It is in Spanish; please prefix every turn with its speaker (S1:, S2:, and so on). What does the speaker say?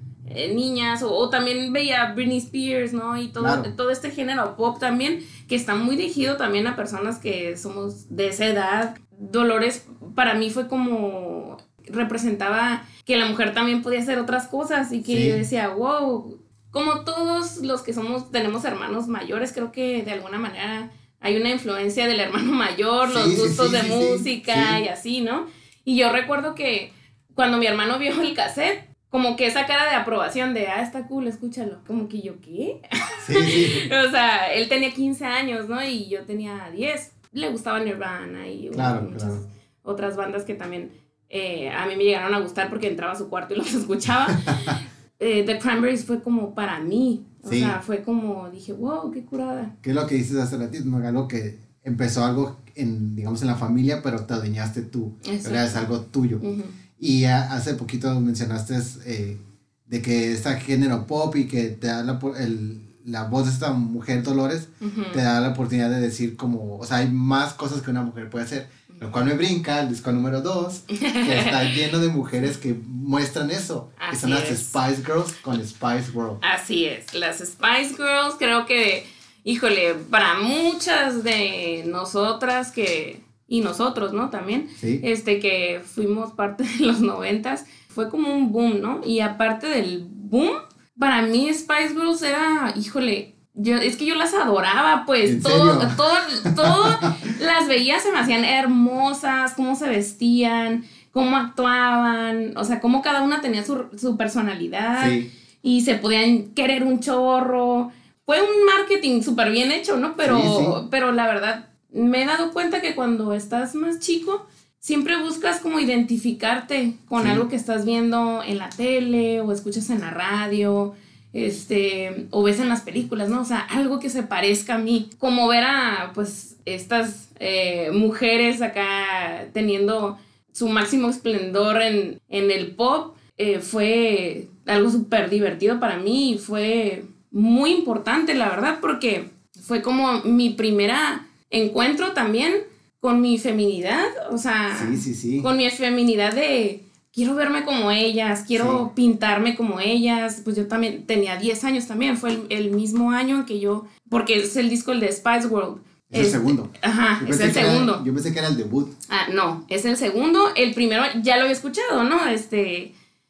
S1: eh, niñas, o, también veía Britney Spears, ¿no? Y todo, todo este género pop también, que está muy dirigido también a personas que somos de esa edad. Dolores para mí fue como representaba que la mujer también podía hacer otras cosas y que yo decía, wow, como todos los que somos, tenemos hermanos mayores, creo que de alguna manera hay una influencia del hermano mayor, los gustos de música y así, ¿no? Y yo recuerdo que cuando mi hermano vio el cassette, como que esa cara de aprobación de, ah, está cool, escúchalo. Como que yo, ¿qué? O sea, él tenía 15 años, ¿no? Y yo tenía 10. Le gustaba Nirvana y muchas otras bandas que también eh, a mí me llegaron a gustar porque entraba a su cuarto y los escuchaba. Eh, The Cranberries fue como para mí. O sea, fue como, dije, wow, qué curada.
S2: ¿Qué es lo que dices hace ratito? Algo que empezó algo en, digamos, en la familia, pero te adueñaste tú. Era es algo tuyo. Y hace poquito mencionaste eh, de que está género pop y que te da la, el, la voz de esta mujer Dolores, te da la oportunidad de decir como, o sea, hay más cosas que una mujer puede hacer. Lo cual me brinca el disco número 2, que está lleno de mujeres que muestran eso. que son las Spice Girls con Spice World.
S1: Así es, las Spice Girls creo que, híjole, para muchas de nosotras que y nosotros, ¿no? También, este, que fuimos parte de los noventas, fue como un boom, ¿no? Y aparte del boom, para mí Spice Girls era, híjole, yo, es que yo las adoraba, pues, todo, todo, todo, las veía, se me hacían hermosas, cómo se vestían, cómo actuaban, o sea, cómo cada una tenía su, su personalidad. y se podían querer un chorro. Fue un marketing súper bien hecho, ¿no? Pero, pero la verdad, me he dado cuenta que cuando estás más chico, siempre buscas como identificarte con algo que estás viendo en la tele o escuchas en la radio este, o ves en las películas, ¿no? O sea, algo que se parezca a mí, como ver a, pues, estas eh, mujeres acá teniendo su máximo esplendor en, el pop, eh, fue algo súper divertido para mí y fue muy importante, la verdad, porque fue como mi primera encuentro también con mi feminidad, o sea, con mi feminidad de quiero verme como ellas, quiero pintarme como ellas. Pues yo también tenía 10 años también, fue el, mismo año en que yo, porque es el disco el de Spice World.
S2: Es el segundo.
S1: Ajá, es el segundo.
S2: yo pensé que era el debut.
S1: Ah, no, es el segundo. El primero ya lo había escuchado, ¿no? Este,